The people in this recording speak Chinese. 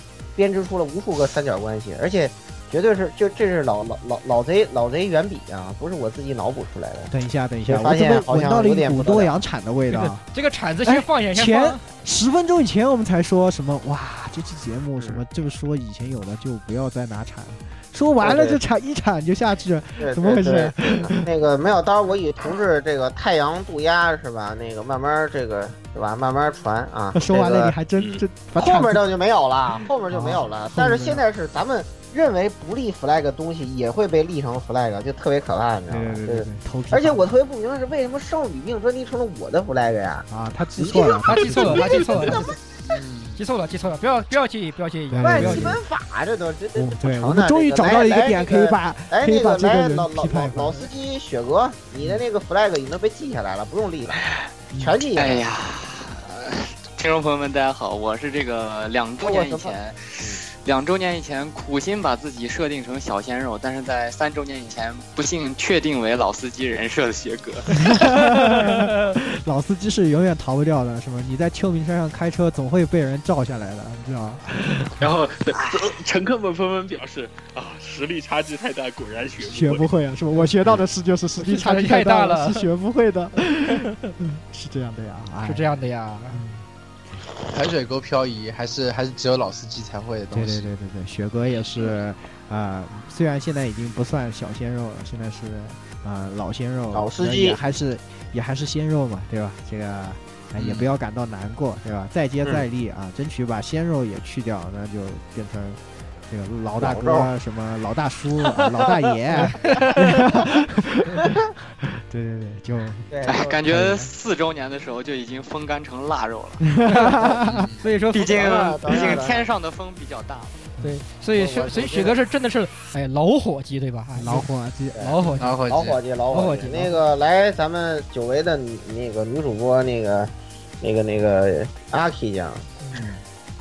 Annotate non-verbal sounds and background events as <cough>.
编织出了无数个三角关系，而且绝对是，就这是老老老老贼老贼远笔啊，不是我自己脑补出来的。等一下，等一下，就发我怎现么好闻像到了有一点股不得啊洛了阳铲的味道？这个铲子先放眼先前放，十分钟以前我们才说什么哇，这期节目什么就是说以前有的就不要再拿铲，说完了对对这铲一铲就下去了，对怎么回事？对对 <laughs> 那个没有，当然我以同事这个太阳渡鸦是吧？那个慢慢这个是吧？慢慢传啊。说完这了个你还真真把后铲面子倒就没有了，后面就没有了。哦但是现在是咱们认为不立 flag 的东西也会被立成 flag，就特别可怕，你知道对吗？对就对是对，头皮发麻。而且我特别不明白是为什么少女命专辑成了我的 flag 呀？啊，他记错了，他记错了，他记错了，他嗯，记错了，记错了，不要不要介意，不要介意，不要对万对基介本意。法这都这这这我嗯哦对，常我们的终于这找到了一来个来点这可以个把哎可以那把个这个来人老老批判老一下老司机雪哥，你的那个 flag 已经被记下来了，不用立了，嗯全记下来哎了。呀，听众朋友们，大家好，我是这个两周年以前，嗯两周年以前苦心把自己设定成小鲜肉，但是在三周年以前不幸确定为老司机人设的学哥。老司机是永远逃不掉的，是吧？你在秋名山上开车，总会被人照下来的，你知道吗？然后等乘客们纷纷表示啊，实力差距太大，果然学学不不会。会啊，是吧？我学到的是就是实际是差距太太大大了 <laughs> 是学不会的，嗯是这样的呀，哎是这样的呀，嗯海水沟漂移还是还是只有老司机才会的对东对西。对对对，雪哥也是啊、虽然现在已经不算小鲜肉了，现在是啊、老鲜肉，老司那机也还是也还是鲜肉嘛，对吧？这个。啊也嗯不要感到难过，对吧？再接再厉嗯啊，争取把鲜肉也去掉，那就变成这个老大哥、啊什么老大叔、 <laughs> 啊老大爷。对对对，就对，哎，就 <laughs> 感觉四周年的时候就已经风干成腊肉了。所以说，毕竟当然了当毕然竟了天上的风比较大嘛。对，所以我是我所以我雪觉哥得是真的是哎老火鸡对吧？哎老啊伙计，老火鸡，然后老伙伙计，计，老老伙伙计计，那个来咱们久违的女那个女主播那个那个那个阿 K 酱，